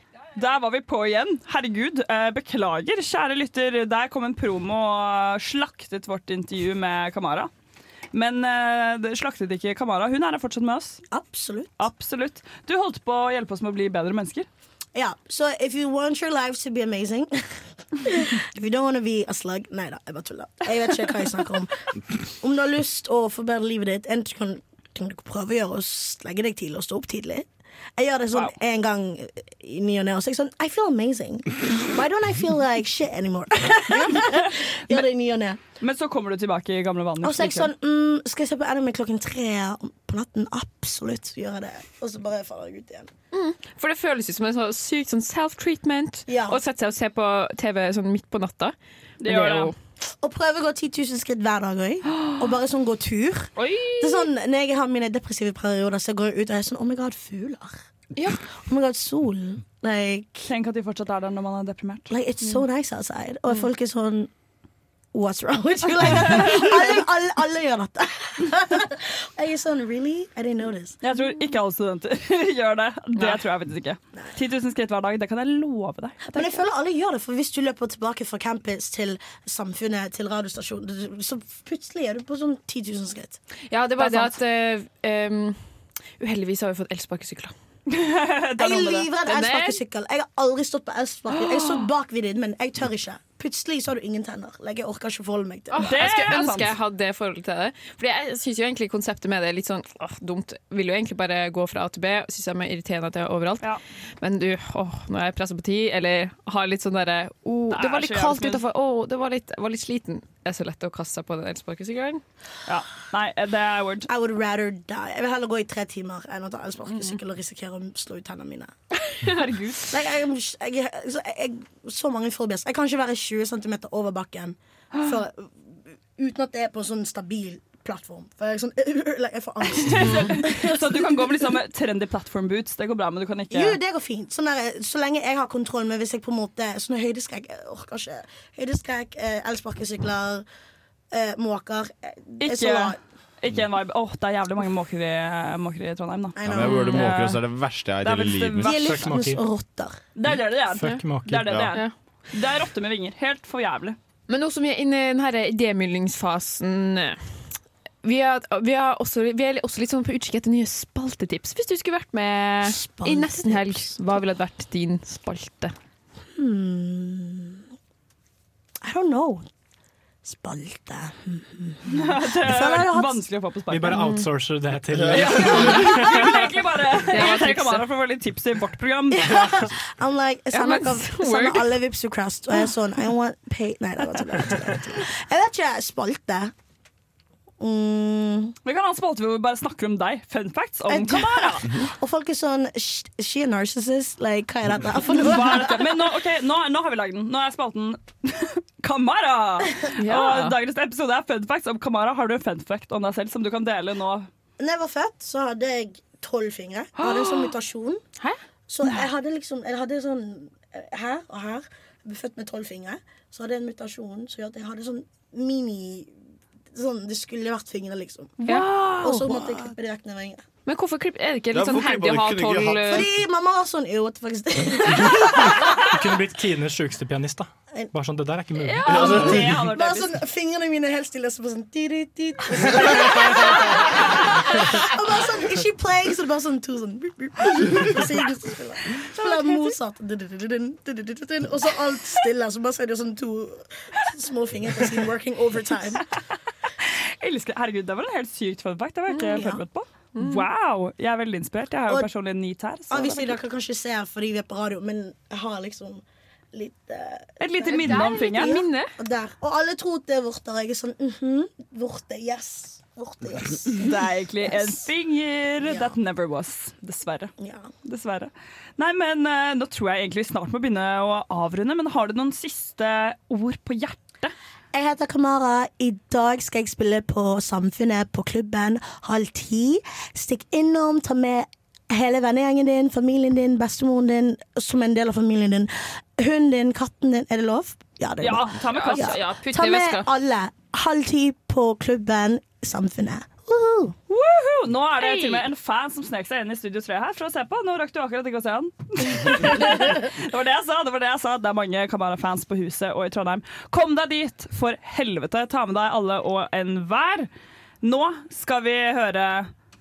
Der var vi på igjen. Herregud, eh, beklager, kjære lytter. Der kom en promo og slaktet vårt intervju med Kamara. Men eh, det slaktet ikke Kamara. Hun er her fortsatt med oss. Absolutt. Absolutt. Du holdt på å hjelpe oss med å bli bedre mennesker. Ja, så if you want your life to be amazing If you don't want to be a slug Nei da, jeg bare tuller. Jeg vet ikke hva jeg snakker om. Om du har lyst å forbedre livet ditt, en ting ting du kan prøve å gjøre, er å s- legge deg tidlig og stå opp tidlig. Jeg gjør det sånn Wow. en gang i ny og ne. Og så er jeg sånn I feel amazing. Why don't I feel like shit anymore? gjør det i ny og ne. Men så kommer du tilbake i gamle vaner. Og så er jeg sånn mm, Skal jeg se på anime klokken tre på natten? Absolutt, gjør jeg det. Og så bare faller jeg ut igjen. For det føles jo som en sånn sykt sånn self-treatment Ja. å sette seg og se på TV sånn midt på natta. Det Men gjør er det. jo- Og prøve å gå 10 000 skritt hver dag òg. Og bare sånn gå tur. Oi! Det er sånn, Når jeg har mine depressive perioder, så går jeg ut og er sånn Oh my god, fugler. Oh my god, solen. Like, Tenk at de fortsatt er der når man er deprimert. like, it's so nice outside. Og folk er sånn What's wrong with you? Like, alle, alle, alle gjør dette. Jeg er sånn Really? I didn't know this. Jeg tror ikke alle studenter gjør det. Det tror jeg faktisk ikke. 10 000 skritt hver dag, det kan jeg love deg. Det er Men jeg ikke- føler alle gjør det, for hvis du løper tilbake fra campus til samfunnet, til radiostasjonen, så plutselig er du på sånn 10 000 skritt. Ja, det er bare Det det, er at eh, em, Uheldigvis har vi fått elsparkesykler. Det er noe med Jeg er det. livredd Den er- elsparkesykkel. Jeg har aldri stått på elsparkesykkel. Jeg har stått bak ved din, men jeg tør ikke. Plutselig så har du ingen tenner. Like, jeg orker ikke forholde meg til det. Det jeg er skulle sant. ønske jeg hadde det forholdet til det. Fordi jeg syns jo egentlig konseptet med det er litt sånn åh, dumt. Vil jo egentlig bare gå fra A til B. Syns jeg er irriterende at jeg er overalt. Ja. Men du, åh, nå er jeg pressa på tid, eller har litt sånn derre oh, Det Det er var litt så jævlig kaldt smooth. utafor, åh, det var litt, jeg var litt sliten. Det er så lett å kaste seg på den elsparkesykkelen. Ja. Nei, det er word. I would rather die. Jeg vil heller gå i tre timer enn å ta elsparkesykkel og risikere å slå ut tennene mine. Herregud. Like, jeg, jeg, så, jeg, så mange fobier. Jeg kan ikke være 20 cm over bakken for, uten at det er på en sånn stabil plattform. For jeg, er sånn, like, jeg får angst. Så du kan gå med liksom trendy platform boots, det går bra, men du kan ikke Jo, det går fint. Sånn der, så lenge jeg har kontroll, men hvis jeg på en måte Sånn høydeskrekk Jeg orker ikke. Høydeskrekk, eh, elsparkesykler, eh, måker eh, jeg er så Ikke, la- ikke en vibe. Åh, det er jævlig mange måker i, måker i Trondheim, da. I Ja, know. men jeg burde Det- måke, så er det verste jeg Det er har i hele vel det livet mitt. Mm. De er Fuck luftens måker. rotter. Det er det det er. Fuck Det er måker. det det Ja. er. Det er rotter med vinger. Helt for jævlig. Men nå som vi er inne i den her idémyldningsfasen vi er, vi, er også, vi er også litt sånn på utkikk etter nye spaltetips. Hvis du skulle vært med i nesten helg, hva ville vært din spalte? Hmm. I don't know. Spalte. Det føler er jeg har hatt- vanskelig å få på Vi sparket. bare outsourcer det til Vi vil egentlig bare invitere tipset. Kamara for å få litt tips i vårt program. I'm like, jeg sender, men dere- jeg word. sender alle Vips og Crest, og jeg er sånn I want pay Nei, det var tull. det var tull, det var tull. Jeg vet ikke. Spalte. Mm. Vi kan ha en spalte hvor vi bare snakker om deg. Fun facts om Jeg- Kamara. Og folk er sånn "Sh- She a narcissist? Like, hva er dette for Hva noe? er dette? Men nå, ok, nå, nå har vi lagd den. Nå er spalten Kamara! Og dagens episode er fun facts om Kamara. Har du en fun fact om deg selv som du kan dele nå? Når jeg var født, så hadde jeg tolv fingre. Jeg hadde en sånn mutasjon. Hæ? Så jeg hadde liksom Jeg hadde sånn eh, her og her. Jeg ble født med tolv fingre. Så hadde jeg en mutasjon som gjorde at jeg hadde sånn mini Sånn, Det skulle vært fingre, liksom. Og så måtte jeg klippe det vekk når jeg var yngre. Men hvorfor klipp, er det ikke Ja, litt sånn hvorfor handy å ha kunne du ikke tolv hatt- eh, Fordi mamma var sånn Jo, what the fuck is this? Du kunne blitt Kines sjukeste pianist, da. Bare sånn, det der er ikke mulig. Det hadde vært Bare episk. sånn, fingrene mine er helt stille, og så bare sånn «Di-di-di-di». Og bare sånn Is she playing? Så det er bare sånn to sånn «bup, bup, bup», Og så gikk det så spiller Spiller Mozart «du-du-du-du-dun, du-du-du-du-dun», Og så alt stille, så bare ser du sånn to små fingre på siden working overtime. Elsker. Herregud, det var en helt sykt fun fact. Det var jeg ikke Mm, ja. forberedt på. Wow! Jeg er veldig inspirert. Jeg har jo Og- personlig en nit her. Så Obviously, dere kan ikke se fordi vi er på radio, men jeg har liksom litt eh, et lite minne om fingeren. minne? og der. Og alle tror at det er vorter. Jeg er sånn mhm, vorte, yes. Vorte, yes. Det er egentlig en Yes. finger Ja. that never was. Dessverre. Ja. Dessverre. Nei, men eh, nå tror jeg egentlig vi snart må begynne å avrunde, men har du noen siste ord på hjertet? Jeg heter Kamara. I dag skal jeg spille på Samfunnet på klubben halv ti. Stikk innom, ta med hele vennegjengen din, familien din, bestemoren din, som en del av familien din. Hunden din, katten din. Er det lov? Ja, altså, det er Ja, lov. ta med kast. Ja, ja, putt Ta det i med veska. alle. Halv ti på klubben Samfunnet. Woohoo! Woohoo! Nå er det Hei! til og med en fan som snek seg inn i Studio 3 her for å se på. Nå rakk du akkurat ikke å se han. det var det jeg sa. Det var det jeg sa. Det er mange Kamara-fans på huset og i Trondheim. Kom deg dit, for helvete. Ta med deg alle og enhver. Nå skal vi høre